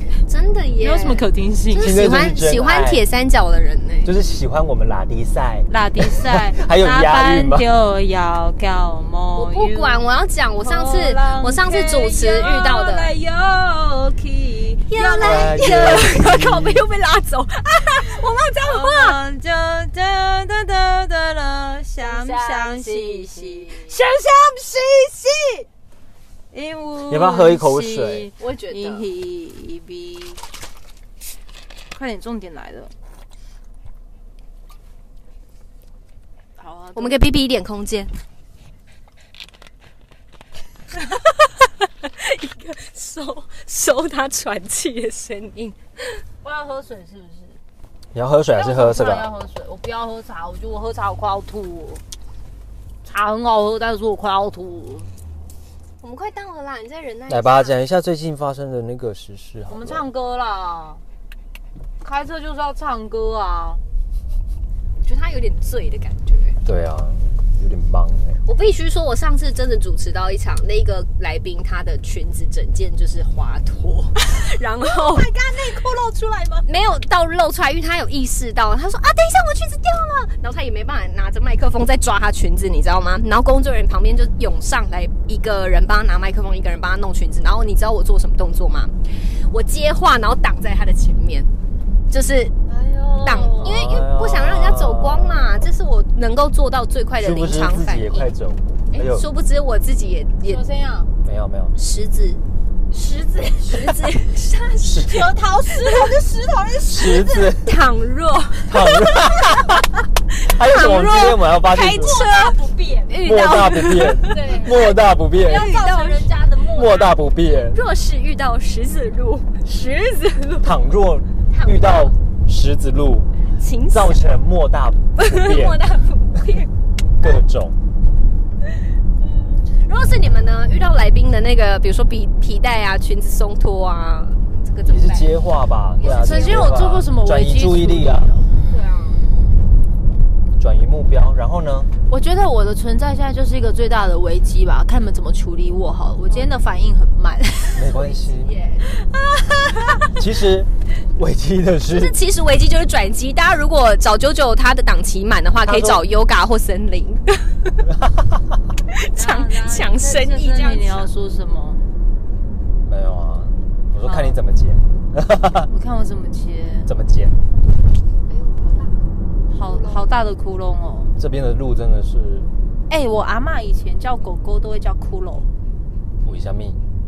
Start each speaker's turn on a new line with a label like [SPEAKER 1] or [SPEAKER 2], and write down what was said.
[SPEAKER 1] 真的
[SPEAKER 2] 没
[SPEAKER 1] 耶，
[SPEAKER 2] 有什么可听性
[SPEAKER 1] 就。是喜欢喜欢铁三角的人呢、
[SPEAKER 3] 就是喜欢我们拉迪赛，，
[SPEAKER 2] 拉迪赛
[SPEAKER 3] 还有押韵
[SPEAKER 2] 下班
[SPEAKER 3] 吗
[SPEAKER 2] 就要搞梦
[SPEAKER 1] 我不管，我要讲，我上次我上次主持遇到
[SPEAKER 2] 哦
[SPEAKER 1] 的，
[SPEAKER 2] 又
[SPEAKER 3] 来又
[SPEAKER 1] 来 靠背又被拉走，啊、我忘记了
[SPEAKER 2] 哇！就哒哒哒哒啦，想想细细，想想细细。因无
[SPEAKER 3] 要不要喝一口水？
[SPEAKER 1] 我也觉得
[SPEAKER 2] 一比，快点，重点来了。好啊，
[SPEAKER 1] 我们给 B B 一点空间。一个 收收他喘气的声音，
[SPEAKER 2] 我要喝水是不是？
[SPEAKER 3] 你要喝水还是喝这
[SPEAKER 2] 我突然要
[SPEAKER 3] 个？
[SPEAKER 2] 喝水，啊我不要喝茶，我觉得我喝茶我快要吐哦。茶很好喝，但是我快要吐哦。
[SPEAKER 1] 我们快到了啦，你再忍耐一下
[SPEAKER 3] 来吧，讲一下最近发生的那个时事好了。
[SPEAKER 2] 我们唱歌啦，开车就是要唱歌啊。
[SPEAKER 1] 我觉得他有点醉的感觉。
[SPEAKER 3] 对啊，有点棒哎，
[SPEAKER 1] 我必须说，我上次真的主持到一场，那个来宾他的裙子整件就是滑 脱，然后
[SPEAKER 2] 你刚，Oh 内裤露出来吗？
[SPEAKER 1] 没有到露出来，因为他有意识到，他说啊，等一下我裙子掉了，然后他也没办法拿着麦克风再抓他裙子，你知道吗？然后工作人员旁边就涌上来，一个人帮他拿麦克风，一个人帮他弄裙子，然后你知道我做什么动作吗？我接话，然后挡在他的前面，就是
[SPEAKER 2] 哎呦
[SPEAKER 1] 挡，因为因为不想让人家走光嘛，这是我能够做到最快的
[SPEAKER 3] 是
[SPEAKER 1] 临
[SPEAKER 3] 不是
[SPEAKER 1] 场
[SPEAKER 3] 自
[SPEAKER 1] 反
[SPEAKER 3] 己也
[SPEAKER 1] 应。
[SPEAKER 3] 快走？哎
[SPEAKER 1] 哎
[SPEAKER 3] 呦，
[SPEAKER 1] 殊不知我自己也也
[SPEAKER 2] 什么声音啊？
[SPEAKER 3] 没有没有，
[SPEAKER 1] 石子，石子，石子，沙石
[SPEAKER 2] 核桃石头是石头是石。
[SPEAKER 3] 池子。
[SPEAKER 1] 倘若
[SPEAKER 3] 躺入，还有什么？今天我们要发现
[SPEAKER 1] 开
[SPEAKER 3] 什么
[SPEAKER 1] 车
[SPEAKER 2] 不 变，
[SPEAKER 1] 遇
[SPEAKER 3] 莫大
[SPEAKER 1] 到
[SPEAKER 3] 不变，莫大不变，
[SPEAKER 2] 造成人家的目。
[SPEAKER 3] 莫大不变。
[SPEAKER 1] 若是遇到十字路，十字路
[SPEAKER 3] 倘若
[SPEAKER 1] 倘若
[SPEAKER 3] 遇到十字路，
[SPEAKER 1] 情
[SPEAKER 3] 造成莫大不便
[SPEAKER 1] 莫，大不便。
[SPEAKER 3] 各种
[SPEAKER 1] 如果是你们呢，遇到来宾的那个，比如说皮皮带啊、裙子松脱啊，这个怎
[SPEAKER 3] 也
[SPEAKER 1] 么
[SPEAKER 3] 是
[SPEAKER 1] 办？
[SPEAKER 3] 接话吧，对啊，
[SPEAKER 2] 曾经
[SPEAKER 3] 接话
[SPEAKER 2] 有做过什么
[SPEAKER 3] 转
[SPEAKER 2] 危
[SPEAKER 3] 移
[SPEAKER 2] 机
[SPEAKER 3] 注意力啊，
[SPEAKER 2] 处理哦
[SPEAKER 1] 对啊，
[SPEAKER 3] 转移目标，然后呢？
[SPEAKER 2] 我觉得我的存在现在就是一个最大的危机吧，看你们怎么处理我好了。我今天的反应很 慢，
[SPEAKER 3] 没关系，
[SPEAKER 1] 耶、
[SPEAKER 3] 其实危机
[SPEAKER 1] 就
[SPEAKER 3] 的
[SPEAKER 1] 是
[SPEAKER 3] 是，
[SPEAKER 1] 其实危机就是转机。大家如果找九九他的档期满的话，
[SPEAKER 3] 他
[SPEAKER 1] 可以
[SPEAKER 3] 说
[SPEAKER 1] 找 Yoga 或森 林抢
[SPEAKER 2] 然后
[SPEAKER 1] 抢生意这样
[SPEAKER 2] 你要
[SPEAKER 1] 子。
[SPEAKER 2] 说什么？
[SPEAKER 3] 没有啊，我说看你怎么接，
[SPEAKER 2] 我看我怎么接，
[SPEAKER 3] 怎么接，
[SPEAKER 2] 好好大的窟窿哦。
[SPEAKER 3] 这边的路真的是
[SPEAKER 2] 哎、我阿嬷以前叫狗狗都会叫骷髅，
[SPEAKER 3] 补一下命，